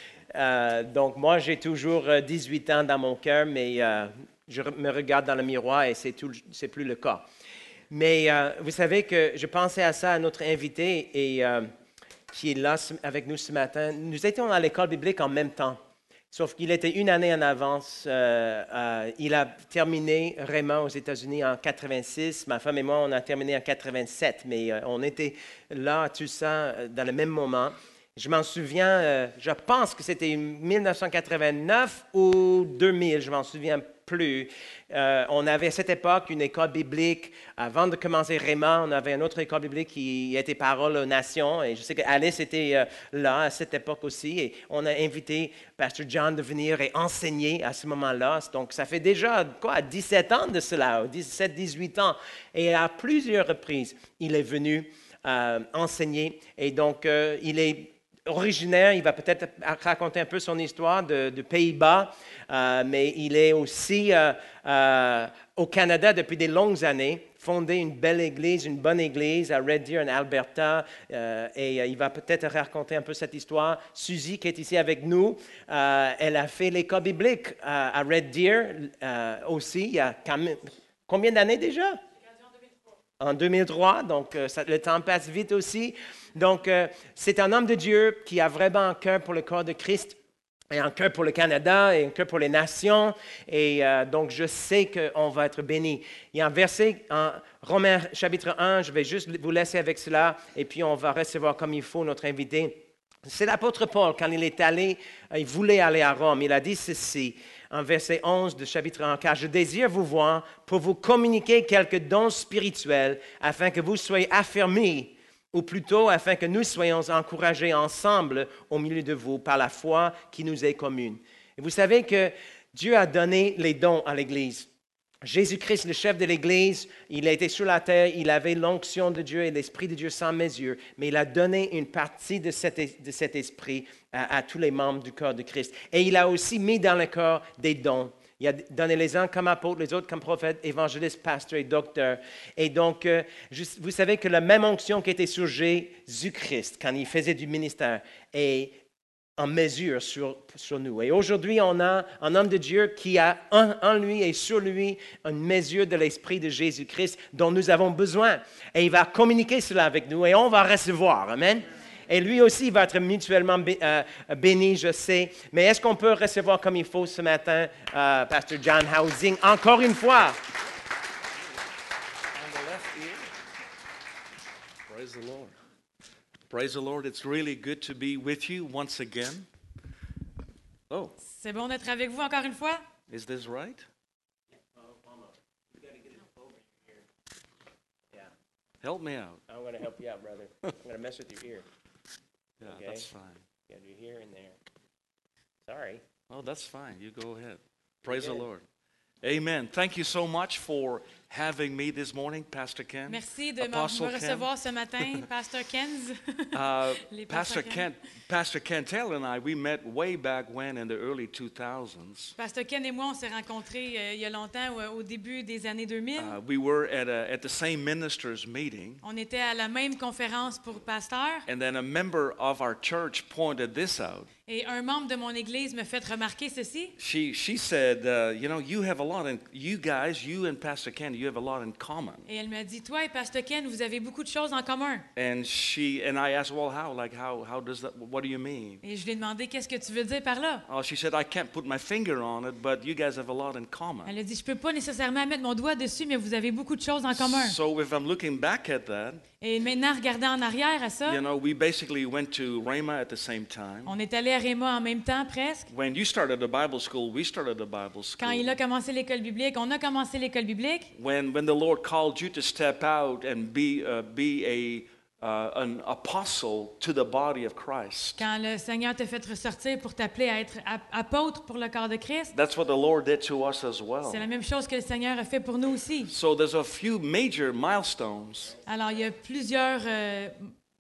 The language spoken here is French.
Euh, donc, moi, j'ai toujours euh, 18 ans dans mon cœur, mais euh, je re- me regarde dans le miroir et c'est tout- c'est plus le cas. Mais euh, vous savez que je pensais à ça à notre invité et, euh, qui est là ce- avec nous ce matin. Nous étions à l'école biblique en même temps, sauf qu'il était une année en avance. Euh, euh, il a terminé Raymond aux États-Unis en 86. Ma femme et moi, on a terminé en 87, mais euh, on était là, tout ça, euh, dans le même moment. Je m'en souviens, euh, je pense que c'était 1989 ou 2000, je m'en souviens plus. Euh, on avait à cette époque une école biblique. Avant de commencer Réma, on avait une autre école biblique qui était Parole aux Nations. Et je sais que Alice était euh, là à cette époque aussi. Et on a invité Pasteur John de venir et enseigner à ce moment-là. Donc, ça fait déjà, quoi, 17 ans de cela, ou 17, 18 ans. Et à plusieurs reprises, il est venu euh, enseigner. Et donc, euh, il est originaire, il va peut-être raconter un peu son histoire de, de Pays-Bas, euh, mais il est aussi euh, euh, au Canada depuis des longues années, fondé une belle église, une bonne église à Red Deer en Alberta, euh, et euh, il va peut-être raconter un peu cette histoire. Suzy, qui est ici avec nous, euh, elle a fait l'école biblique euh, à Red Deer euh, aussi, il y a quand même- combien d'années déjà? en 2003, donc euh, ça- le temps passe vite aussi. Donc, euh, c'est un homme de Dieu qui a vraiment un cœur pour le corps de Christ et un cœur pour le Canada et un cœur pour les nations. Et euh, donc, je sais qu'on va être béni. Il y a un verset en Romains chapitre 1, je vais juste vous laisser avec cela et puis on va recevoir comme il faut notre invité. C'est l'apôtre Paul, quand il est allé, euh, il voulait aller à Rome, il a dit ceci en verset 11 de chapitre 1, car je désire vous voir pour vous communiquer quelques dons spirituels afin que vous soyez affermis, ou plutôt afin que nous soyons encouragés ensemble au milieu de vous par la foi qui nous est commune. Et vous savez que Dieu a donné les dons à l'Église. Jésus-Christ, le chef de l'Église, il a été sur la terre, il avait l'onction de Dieu et l'Esprit de Dieu sans mesure, mais il a donné une partie de cet, es- de cet Esprit à, à tous les membres du corps de Christ. Et il a aussi mis dans le corps des dons. Il a donné les uns comme apôtres, les autres comme prophètes, évangélistes, pasteurs et docteurs. Et donc, euh, je- vous savez que la même onction qui était sur Jésus-Christ quand il faisait du ministère est en mesure sur, sur nous. Et aujourd'hui, on a un homme de Dieu qui a en, en lui et sur lui une mesure de l'Esprit de Jésus-Christ dont nous avons besoin. Et il va communiquer cela avec nous et on va recevoir. Amen. Et lui aussi va être mutuellement bé- euh, béni, je sais. Mais est-ce qu'on peut recevoir comme il faut ce matin, euh, Pasteur John Housing, encore une fois? on the left ear. Praise the Lord. Praise the Lord. It's really good to be with you once again. Oh, C'est bon d'être avec vous encore une fois. is this right? Help me out. I'm going to help you out, brother. I'm going to mess with your ear. Yeah, Okay. that's fine. You got to do here and there. Sorry. Oh, that's fine. You go ahead. Praise the good. Lord. Amen. Thank you so much for having me this morning, Pastor Ken. Merci de me Apostle me Ken. recevoir ce matin, Pasteur Kenz. Uh, Les Pastor Pastor Ah, Ken. Kent, Pastor Cantel and I, we met way back when in the early 2000s. Pasteur Ken et moi, on s'est rencontrés euh, il y a longtemps, au, au début des années 2000. Uh, we were at, a, at the same ministers' meeting, On était à la même conférence pour pasteur and then a member of our church pointed this out. et un membre de mon église me fait remarquer ceci. She, she said, uh, You know, you have a lot in, you guys, you and Pastor Ken, you have a lot in common. Et elle m'a dit, toi et Pasteur Ken, vous avez beaucoup de choses en commun. And she, and I asked, Well, how? Like, how, how does that, what do you mean? Et je lui ai demandé, qu'est-ce que tu veux dire par là? Oh, she said, I can't put my finger on it, but you guys have a lot in common. Elle a dit, je peux pas nécessairement mettre mon doigt dessus, mais vous avez beaucoup de choses en commun. So if I'm looking back at that, Et maintenant, regardant en arrière à ça, you know, we basically went to Rhema at the same time. on est allé à Réma en même temps presque. When you started a Bible school, we started a Bible school. Quand il a commencé l'école biblique, on a commencé l'école biblique. when, when the Lord called you to step out and be, uh, be a, uh, an apostle to the body of Christ. Quand le Seigneur t'a fait ressortir pour t'appeler à être ap- apôtre pour le corps de Christ, That's what the Lord did to us as well. c'est la même chose que le Seigneur a fait pour nous aussi. So there's a few major milestones Alors, il y a plusieurs euh,